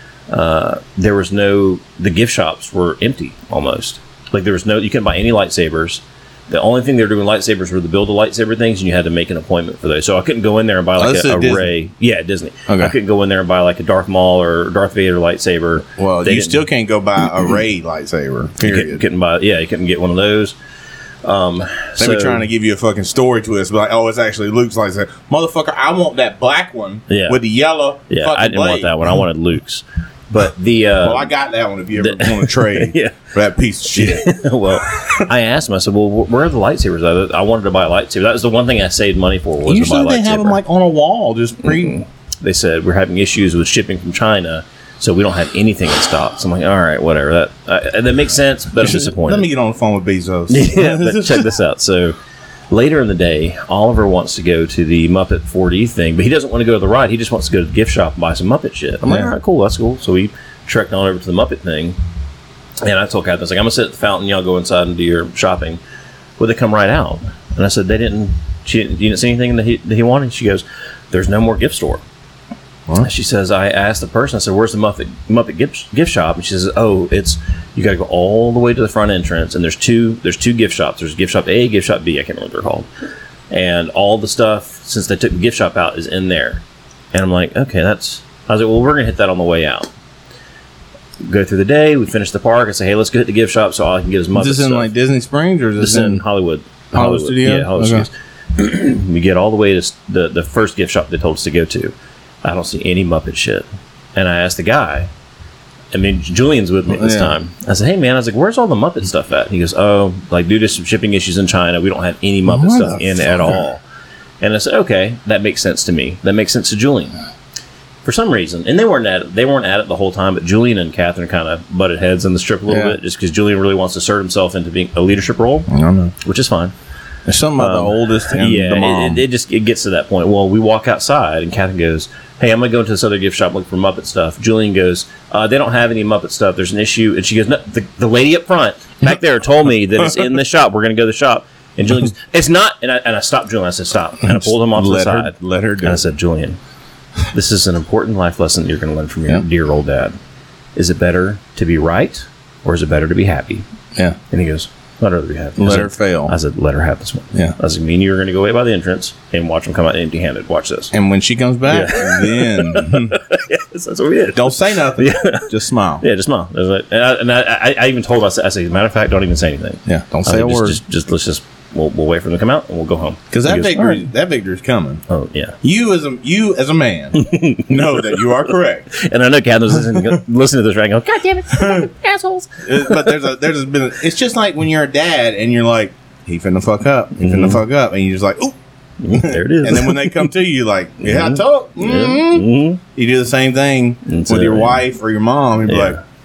uh, there was no the gift shops were empty almost. Like there was no you couldn't buy any lightsabers. The only thing they were doing lightsabers were the build a lightsaber things, and you had to make an appointment for those. So I couldn't go in there and buy like Oh, this a, is a Disney. Ray, yeah, Disney. Okay. I couldn't go in there and buy like a Darth Maul or Darth Vader lightsaber. Well, They you didn't- still can't go buy a Ray lightsaber. you Period. couldn't, couldn't buy, yeah, you couldn't get one of those. Um, they so, be trying to give you a fucking story twist, but like, oh, it's actually Luke's lightsaber. Motherfucker, I want that black one Yeah. with the yellow. yeah, fucking I didn't want blade. that one. I wanted Luke's, but the uh, Well, Oh, I got that one. If you ever want to trade Yeah. for that piece of shit, well, I asked him. I said, "Well, wh- where are the lightsabers?" at?" I wanted to buy a lightsaber. That was the one thing I saved money for. Was to buy a usually lightsaber. they have them like on a wall, just pre. they said we're having issues with shipping from China, so we don't have anything in stock. So I'm like, all right, whatever. That uh, and that makes sense, but I'm disappointed. Let me get on the phone with Bezos. yeah, but check this out. So later in the day, Oliver wants to go to the Muppet 4D thing, but he doesn't want to go to the ride. He just wants to go to the gift shop and buy some Muppet shit. I'm like, Yeah. all right, cool, that's cool. So we trekked on over to the Muppet thing. And I told Catherine, I was like, I'm going to sit at the fountain. Y'all go inside and do your shopping. Well, they come right out. And I said, they didn't, she didn't, you didn't see anything that he, that he wanted? She goes, there's no more gift store. Uh-huh. And She says, I asked the person, I said, where's the Muppet, Muppet gift, gift shop? And she says, oh, it's, you got to go all the way to the front entrance. And there's two, there's two gift shops. There's gift shop A, gift shop B. I can't remember what they're called. And all the stuff, since they took the gift shop out, is in there. And I'm like, okay, that's, I was like, well, we're going to hit that on the way out. Go through the day. We finish the park. I say, hey, let's go hit the gift shop so all I can get is Muppet Is this in stuff. like Disney Springs or is This this is in in? Hollywood. Hollywood Studio? Yeah, Hollywood Okay. Studios. we get all the way to s- the, the first gift shop they told us to go to. I don't see any Muppet shit. And I asked the guy, I mean, Julian's with me at this Yeah. time. I said, hey, man, I was like, where's all the Muppet stuff at? He goes, oh, like, due to some shipping issues in China, we don't have any Muppet Motherfucker. stuff in at all. And I said, okay, that makes sense to me. That makes sense to Julian. For some reason, and they weren't at it, they weren't at it the whole time, but Julian and Catherine kind of butted heads in the strip a little Yeah. bit, just because Julian really wants to assert himself into being a leadership role I don't know. which is fine. There's something about the oldest and Um, yeah, the mom. It, it, it just it gets to that point. Well, we walk outside, and Catherine goes, "Hey, I'm gonna go into this other gift shop look for Muppet stuff." Julian goes, uh, "They don't have any Muppet stuff. There's an issue." And she goes, "No, the, the lady up front back there told me that it's in the shop. We're gonna go to the shop." And Julian goes, "It's not." And I, and I stopped Julian. I said, "Stop!" And I pulled him off to the Let her- side. let her do And I it. said, "Julian, this is an important life lesson that you're gonna learn from your Yep. dear old dad. Is it better to be right, or is it better to be happy?" yeah. And he goes, I'd rather be happy. I Let said- her fail. I said, let her have this one. Yeah. I was like, me and you are going to go away by the entrance and watch them come out empty handed. Watch this. And when she comes back, then That's, that's what we did. don't say nothing. Just smile. Yeah, just smile. I was like- And, I, and I, I, I even told her, I said, I said, as a matter of fact, don't even say anything. Yeah, don't I was say a like, just, word. Just, just, let's just, we'll, we'll wait for them to come out and we'll go home. Because He that goes, victory, "Alright." that victory's coming. Oh, yeah. You as a you as a man know that you are correct, And I know Catherine's listening, listening to this right now. God damn It- Uh, but there's a there's been. It's just like when you're a dad and you're like, he finna fuck up, he Mm-hmm. finna fuck up, and you're just like, ooh. it. There it is. And then when they come to you, you're like, yeah, I told. mhm." Mhm. You do the same thing It's with a- your wife or your mom. You'd be Yeah. like,